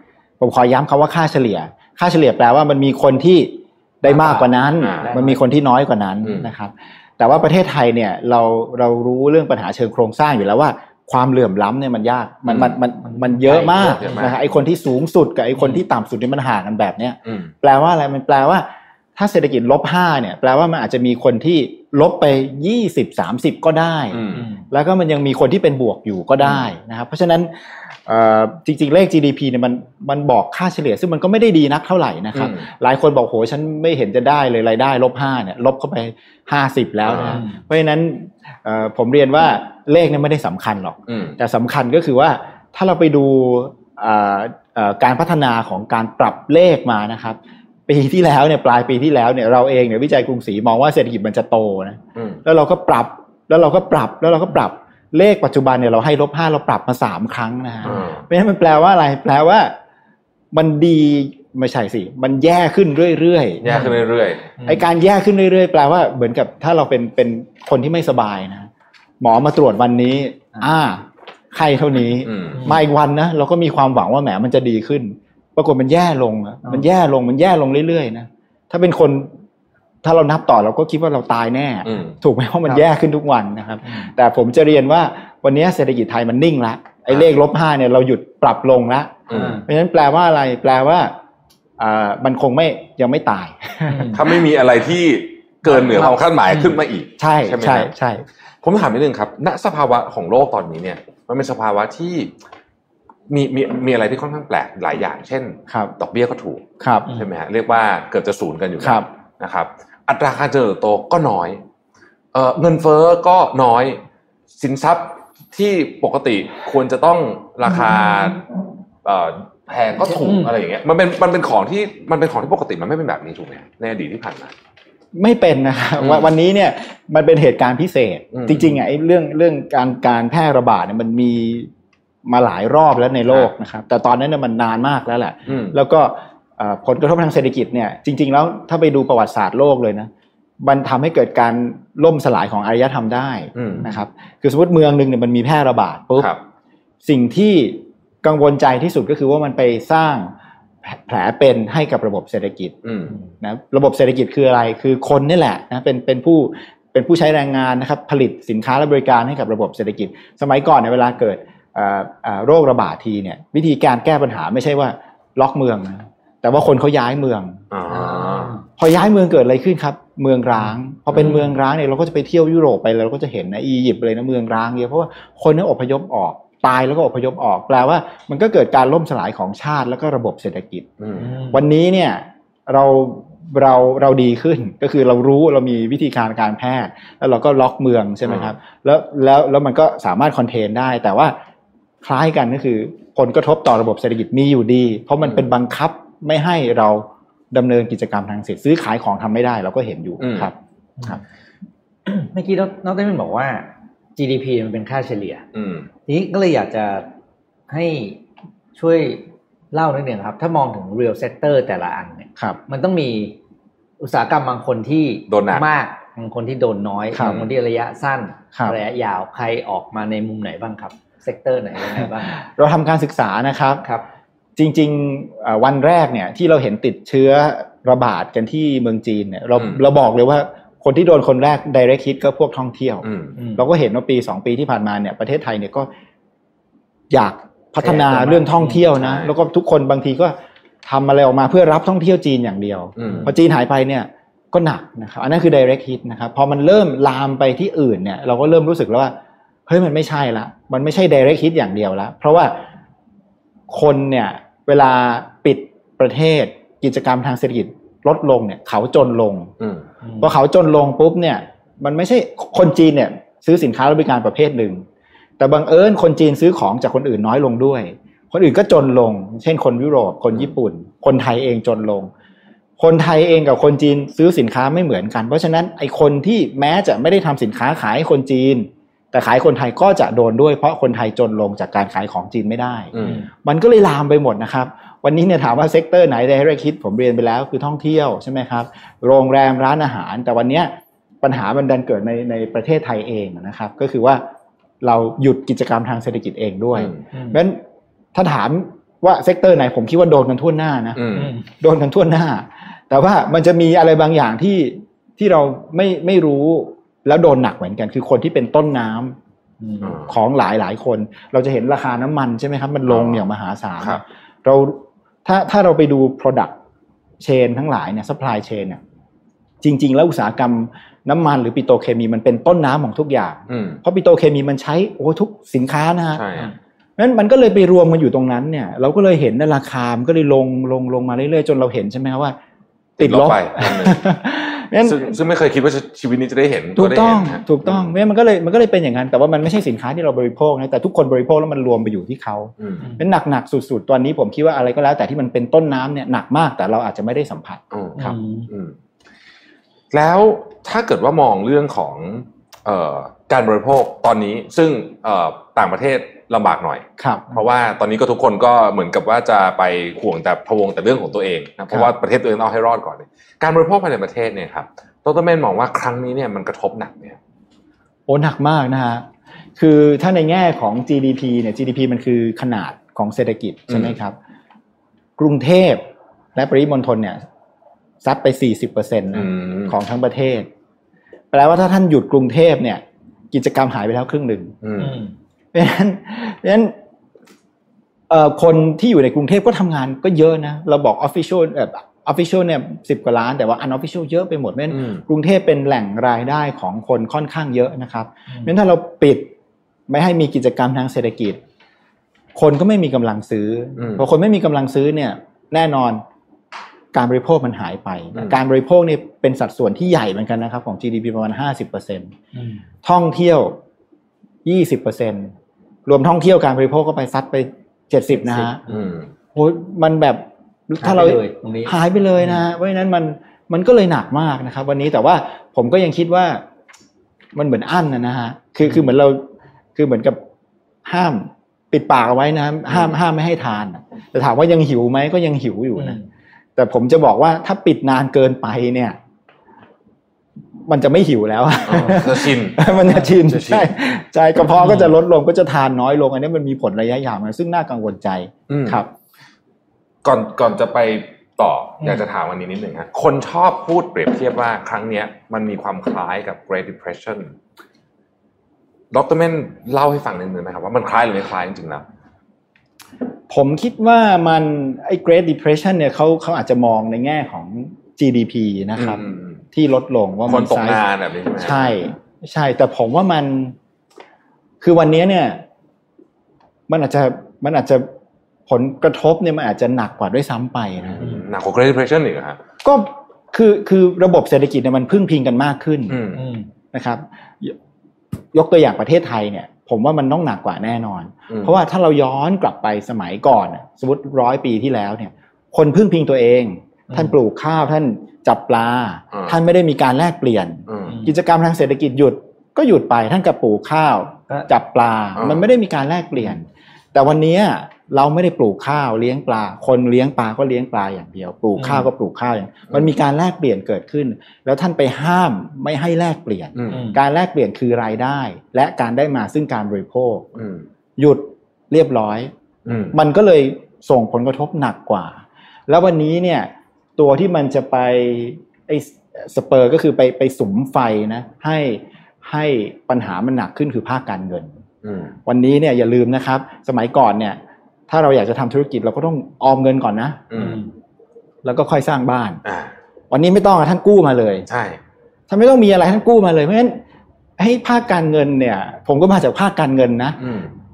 ผมขอย้ำคำว่าค่าเฉลี่ย ค่าเฉลี่ยแปลว่ามันมีคนที่ได้มากกว่านั้น อ่า มันมีคนที่น้อยกว่านั้น อืม นะครับ แต่ว่าประเทศไทยเนี่ยเราเรารู้เรื่องปัญหาเชิงโครงสร้างอยู่แล้วว่า ความเหลื่อมล้ำเนี่ยมันยาก มันมันมันมันเยอะมาก เยอะมาก นะครับไอคนที่สูงสุดกับไอคนที่ต่ำสุดเนี่ยมันห่างกันแบบเนี้ย อืม แปลว่าอะไร มันแปลว่า ถ้าเศรษฐกิจลบห้าเนี่ย แปลว่ามันอาจจะมีคนที่ลบไปยี่สิบสามสิบก็ได้ อืม แล้วก็มันยังมีคนที่เป็นบวกอยู่ก็ได้นะครับ เพราะฉะนั้นเอ่อจริงๆ เลข GDP เนี่ยมันมันบอกค่าเฉลี่ย ซึ่งมันก็ไม่ได้ดีนักเท่าไหร่นะครับ อืม หลายคนบอกโหฉันไม่เห็นจะได้เลยรายได้ลบห้าเนี่ยลบเข้าไปห้าสิบแล้ว อ่า นะเพราะฉะนั้นเอ่อผมเรียนว่าเลขเนี่ยไม่ได้สำคัญหรอก อืม แต่สำคัญก็คือว่าถ้าเราไปดูเอ่อเอ่อการพัฒนาของการปรับเลขมานะครับ ปีที่แล้วเนี่ยปลายปีที่แล้วเนี่ยเราเองเนี่ยวิจัยกรุงศรีมองว่าเศรษฐกิจมันจะโตนะ อืม แล้วเราก็ปรับแล้วเราก็ปรับแล้วเราก็ปรับเลขปัจจุบันเนี่ยเราให้ลบห้าเราปรับมาสามครั้งนะฮะ อ่า เพราะฉะนั้นมันแปลว่าอะไรแปลว่ามันดีไม่ใช่สิมันแย่ขึ้นเรื่อยๆ แย่ขึ้นเรื่อย ไอการแย่ขึ้นเรื่อยๆ แปลว่าเหมือนกับถ้าเราเป็นเป็นคนที่ไม่สบายนะหมอมาตรวจวันนี้ อ่าไข้เท่านี้ อืม มาอีกวันนะเราก็มีความหวังว่าแหมมันจะดีขึ้น ปรากฏมันแย่ลงอะมันแย่ลงมันแย่ลงเรื่อยๆนะถ้าเป็นคนถ้าเรานับต่อเราก็คิดว่าเราตายแน่ ๆอืม ถูกไหม ว่ามัน ครับ แย่ขึ้นทุกวันนะครับ แต่ผมจะเรียนว่าวันนี้เศรษฐกิจไทยมันนิ่งละไอ้เลขลบห้าเนี่ยเราหยุดปรับลงละ อืม เพราะฉะนั้นแปลว่าอะไรแปลว่าอ่ามันคงไม่ยังไม่ตาย ถ้าไม่มีอะไรที่เกินเหนือความคาดหมายขึ้นมาอีก ใช่ ใช่ไหม ใช่ ครับ ใช่ ผมถามนิดนึงครับ ณ สภาวะของโลกตอนนี้เนี่ย มันเป็นสภาวะที่มีมีมีอะไรที่ค่อนข้างแปลกหลายอย่าง เช่น ครับ ดอกเบี้ยก็ถูก ครับ ใช่ไหมฮะ เรียกว่าเกือบจะศูนย์กันอยู่แล้ว ครับ นะครับ อัตราการเจริญเติบโตก็น้อยเอ่อเงินเฟ้อก็น้อย สินทรัพย์ที่ปกติควรจะต้องราคาเอ่อแพงก็ถูกอืม อะไรอย่างเงี้ย มันเป็นมันเป็นของที่มันเป็นของที่ปกติมันไม่เป็นแบบนี้ถูกไหมฮะในอดีตที่ผ่านมา ไม่เป็นนะครับ อืม ว่าวันนี้เนี่ยมันเป็นเหตุการณ์พิเศษ อืม จริงๆอ่ะไอ้เรื่องเรื่องการการแพร่ระบาดเนี่ยมันมีมาหลายรอบแล้วในโลก ครับ นะครับ แต่ตอนนั้นเนี่ยมันนานมากแล้วแหละ อืม แล้วก็เอ่อผลกระทบทางเศรษฐกิจเนี่ยจริง ๆ แล้วถ้าไปดูประวัติศาสตร์โลกเลยนะมันทำให้เกิดการล่มสลายของอารยธรรมได้ อืม นะครับคือสมมติเมืองหนึ่งเนี่ยมันมีแพร่ระบาดปุ๊บ ครับ สิ่งที่กังวลใจที่สุดก็คือว่ามันไปสร้างแผลเป็นให้กับระบบเศรษฐกิจ อืม นะระบบเศรษฐกิจคืออะไรคือคนนี่แหละนะเป็นเป็นผู้เป็นผู้ใช้แรงงานนะครับผลิตสินค้าและบริการให้กับระบบเศรษฐกิจ สมัยก่อนเนี่ยเวลาเกิดเอ่อเอ่อโรคระบาดทีเนี่ยวิธีการแก้ปัญหาไม่ใช่ว่าล็อกเมืองนะแต่ว่าคนเขาย้ายเมือง อ๋อ พอย้ายเมืองเกิดอะไรขึ้นครับ เมืองร้าง พอเป็น อืม เมืองร้างเนี่ยเราก็จะไปเที่ยวยุโรปไปแล้วเราก็จะเห็นนะอียิปต์เลยนะเมืองร้างเยอะเพราะว่าคนเนี่ยอพยพออกตายแล้วก็อพยพออกแปลว่ามันก็เกิดการล่มสลายของชาติแล้วก็ระบบเศรษฐกิจ อืม วันนี้เนี่ยเราเราเราดีขึ้นก็คือเรารู้เรามีวิธีการการแพทย์ แล้วเราก็ล็อกเมืองใช่ไหมครับแล้วแล้วแล้วมันก็สามารถคอนเทนได้แต่ว่าคล้ายกันก็คือ ผลกระทบต่อระบบเศรษฐกิจมีอยู่ดี เพราะมันเป็นบังคับไม่ให้เราดำเนินกิจกรรมทางเศรษฐซื้อขายของทำไม่ได้เราก็เห็นอยู่ อืม ครับ เมื่อกี้ดรดรมินบอกว่า GDP มันเป็นค่าเฉลี่ย อืม ทีนี้ก็เลยอยากจะให้ช่วยเล่านิดหนึ่งครับ ถ้ามองถึง real sector แต่ละอันเนี่ย ครับ มันต้องมีอุตสาหกรรมบางคนที่ โดนหนัก มากบางคนที่โดนน้อย ครับ บางคนที่ระยะสั้น ครับ ระยะยาวใครออกมาในมุมไหนบ้างครับ เซกเตอร์ไหนยังไงบ้าง เราทำการศึกษานะครับ ครับ จริงๆเอ่อวันแรกเนี่ยที่เราเห็นติดเชื้อระบาดกันที่เมืองจีนเนี่ยเรา อืม เราบอกเลยว่าคนที่โดนคนแรก direct hit ก็พวกท่องเที่ยว อืม อืม เราก็เห็นว่าปีสองปีที่ผ่านมาเนี่ยประเทศไทยเนี่ยก็อยากพัฒนา ขยายตัว เรื่องท่องเที่ยวนะ ใช่ แล้วก็ทุกคนบางทีก็ทำอะไรออกมาเพื่อรับท่องเที่ยวจีนอย่างเดียว อืม พอจีนหายไปเนี่ยก็หนักนะครับอันนั้นคือ direct hit นะครับพอมันเริ่มลามไปที่อื่นเนี่ยเราก็เริ่มรู้สึกแล้วว่าเฮ้ยมันไม่ใช่ละมันไม่ใช่ direct hit อย่างเดียวละเพราะว่าคนเนี่ยเวลาปิดประเทศกิจกรรมทางเศรษฐกิจลดลงเนี่ยเขาจนลง อืม พอเขาจนลงปุ๊บเนี่ยมันไม่ใช่คนจีนเนี่ยซื้อสินค้าและบริการประเภทหนึ่ง แต่บังเอิญคนจีนซื้อของจากคนอื่นน้อยลงด้วย คนอื่นก็จนลง เช่นคนยุโรปคนญี่ปุ่น คนไทยเองจนลง คนไทยเองกับคนจีนซื้อสินค้าไม่เหมือนกัน เพราะฉะนั้นไอคนที่แม้จะไม่ได้ทำสินค้าขายให้คนจีน แต่ขายคนไทยก็จะโดนด้วย เพราะคนไทยจนลงจากการขายของจีนไม่ได้ อืม มันก็เลยลามไปหมดนะครับ วันนี้เนี่ยถามว่าเซกเตอร์ไหนได้ให้เราคิดผมเรียนไปแล้วคือท่องเที่ยวใช่ไหมครับ โรงแรมร้านอาหาร แต่วันเนี้ยปัญหามันดันเกิดในในประเทศไทยเองนะครับ ก็คือว่าเราหยุดกิจกรรมทางเศรษฐกิจเองด้วยเพราะฉะนั้นถ้าถามว่าเซกเตอร์ไหนผมคิดว่าโดนกันทั่วหน้านะ อืม โดนกันทั่วหน้า แต่ว่ามันจะมีอะไรบางอย่างที่ที่เราไม่ไม่รู้แล้วโดนหนักเหมือนกัน คือคนที่เป็นต้นน้ำ ของหลายหลายๆคน เราจะเห็นราคาน้ำมันใช่ไหมครับ มันลง อ๋ออ อย่างมหาศาล ครับ เราถ้าถ้าเราไปดู product chain ทั้งหลายเนี่ย supply chain เนี่ยจริง ๆ แล้วอุตสาหกรรมน้ำมันหรือปิโตรเคมีมันเป็นต้นน้ำของทุกอย่าง อืม เพราะปิโตรเคมีมันใช้โอ้ทุกสินค้านะฮะ ใช่อะ นั้นมันก็เลยไปรวมกันอยู่ตรงนั้นเนี่ย เราก็เลยเห็นนะราคา มันก็เลยลงลงลงมาเรื่อยๆ จนเราเห็นใช่ไหมครับว่า ติดลบ ไปอันหนึ่ง งั้น ซึ่งซึ่งไม่เคยคิดว่าชีวิตนี้จะได้เห็น ถูก ได้ ต้อ เห็ ง นนะฮะ ถูกต้องเพราะมันก็เลยมันก็เลยเป็นอย่างนั้น แต่ว่ามันไม่ใช่สินค้าที่เราบริโภคนะแต่ทุกคนบริโภคแล้วมันรวมไปอยู่ที่เขา อืม เป็นหนักหนักๆสุดๆตอนนี้ผมคิดว่าอะไรก็แล้ว แต่ที่มันเป็นต้นน้ำเนี่ยหนักมากแต่เราอาจจะไม่ได้สัมผัส อืม ครับ อืมแล้วถ้าเกิดว่ามองเรื่องของเอ่อการบริโภคตอนนี้ซึ่งเอ่อต่างประเทศลำบากหน่อย ครับ เพราะว่าตอนนี้ก็ทุกคนก็เหมือนกับว่าจะไปห่วงแต่พะวงแต่เรื่องของตัวเองนะเพราะว่าประเทศตัวเองต้องเอาให้รอดก่อนเนี่ยการบริโภคภายในประเทศเนี่ยครับดรเมนมองว่าครั้งนี้เนี่ยมันกระทบหนักเนี่ย โอ้หนักมากนะฮะคือถ้าในแง่ของ GDP เนี่ย GDP มันคือขนาดของเศรษฐกิจใช่ไหมครับ กรุงเทพและปริมณฑลเนี่ยซัดไป 40%นะ ม ของทั้งประเทศ แปลว่าถ้าท่านหยุดกรุงเทพเนี่ย กิจกรรมหายไปแล้วครึ่งหนึ่ง อืม เพราะฉะนั้นเพราะฉะนั้นเอ่อคนที่อยู่ในกรุงเทพก็ทำงานก็เยอะนะ เราบอก official แบบ official เนี่ยสิบกว่าล้าน แต่ว่า unofficial เยอะไปหมดเพราะฉะนั้น อืม กรุงเทพเป็นแหล่งรายได้ของคนค่อนข้างเยอะนะครับ เพราะฉะนั้นถ้าเราปิดไม่ให้มีกิจกรรมทางเศรษฐกิจ คนก็ไม่มีกำลังซื้ออ ม พอคนไม่มีกำลังซื้อเนี่ย แน่นอนการบริโภคมันหายไป อืม การบริโภคเนี่ยเป็นสัดส่วนที่ใหญ่เหมือนกันนะครับ ของ GDP ประมาณ 50%เปอร์เซ็นต์ ท่องเที่ยว 20%รวมท่องเที่ยวการบริโภคก็ไปซัดไป 70 นะฮะ อืม โอ้ยมันแบบถ้า ถ้า เรา เราเลยตรงนี้ หายไปเลยนะฮะเพราะฉะนั้นมันมันก็เลยหนักมากนะครับ วันนี้แต่ว่าผมก็ยังคิดว่ามันเหมือนอั้นนะนะฮะคือคือเหมือนเราคือเหมือนกับห้ามปิดปากเอาไว้นะ ห้ามห้ามไม่ให้ทานอะแต่ถามว่ายังหิวไหมก็ยังหิวอยู่นะ แต่ผมจะบอกว่าถ้าปิดนานเกินไปเนี่ย มันจะไม่หิวแล้วอะ อ๋อจะชิน มันจะชิน จะชิน ใช่ใช่กระเพาะก็จะลดลงก็จะทานน้อยลง อันนี้มันมีผลระยะยาวนะซึ่งน่ากังวลใจ อืม ครับ ก่อนก่อนจะไปต่ออ ม อยากจะถามวันนี้นิดหนึ่งครับคนชอบพูดเปรียบเทียบว่าครั้งเนี้ย มันมีความคล้ายกับ Great Depression ดรเมนเล่าให้ฟังนิดหนึ่งนะครับ ว่ามันคล้ายหรือไม่คล้ายจริงๆแล้ว ผมคิดว่ามันไอ้ Great Depression เนี่ยเขาเขาอาจจะมองในแง่ของ GDP นะครับ อืม ที่ลดลงว่า ค มัน น ตกงานแบบนี้ใช่ไหม ใช่ใช่ แต่ผมว่ามันคือวันนี้เนี่ย มันอาจจะมันอาจจะผลกระทบเนี่ยมันอาจจะหนักกว่าด้วยซ้ำไปนะ อืมหนักกว่า Great Depression อีกเหรอฮะ ก็คือคือระบบเศรษฐกิจเนี่ยมันพึ่งพิงกันมากขึ้น อืม นะครับ ยกตัวอย่างประเทศไทยเนี่ยผมว่ามันต้องหนักกว่าแน่นอน อืม เพราะว่าถ้าเราย้อนกลับไปสมัยก่อนน่ะสมมติร้อยปีที่แล้วเนี่ย คนพึ่งพิงตัวเอง อืม ท่านปลูกข้าวท่านจับปลา า ท่านไม่ได้มีการแลกเปลี่ยน อืม กิจกรรมทางเศรษฐกิจหยุดก็หยุดไปท่านก็ปลูกข้าว ก็ จับปลา อ่ามั มันไม่ได้มีการแลกเปลี่ยน แต่วันนี้เราไม่ได้ปลูกข้าวเลี้ยงปลา คนเลี้ยงปลาก็เลี้ยงปลาอย่างเดียว ปลูกข้าวก็ปลูกข้าวอย่างมันมีการแลกเปลี่ยนเกิดขึ้น แล้วท่านไปห้ามไม่ให้แลกเปลี่ยน อืม อืม การแลกเปลี่ยนคือรายได้ และการได้มาซึ่งการบริโภค อืม หยุดเรียบร้อย อืม มันก็เลยส่งผลกระทบหนักกว่า แล้ววันนี้เนี่ยตัวที่มันจะไปไอ้สเปอร์ก็คือไปไปสุมไฟนะให้ให้ปัญหามันหนักขึ้นคือภาคการเงิน อืม วันนี้เนี่ยอย่าลืมนะครับ สมัยก่อนเนี่ยถ้าเราอยากจะทำธุรกิจเราก็ต้องออมเงินก่อนนะ อืม แล้วก็ค่อยสร้างบ้าน อ่า วันนี้ไม่ต้องอะท่านกู้มาเลย ใช่ ท่านไม่ต้องมีอะไรท่านกู้มาเลยเพราะฉะนั้นให้ภาคการเงินเนี่ยผมก็มาจากภาคการเงินนะ อืม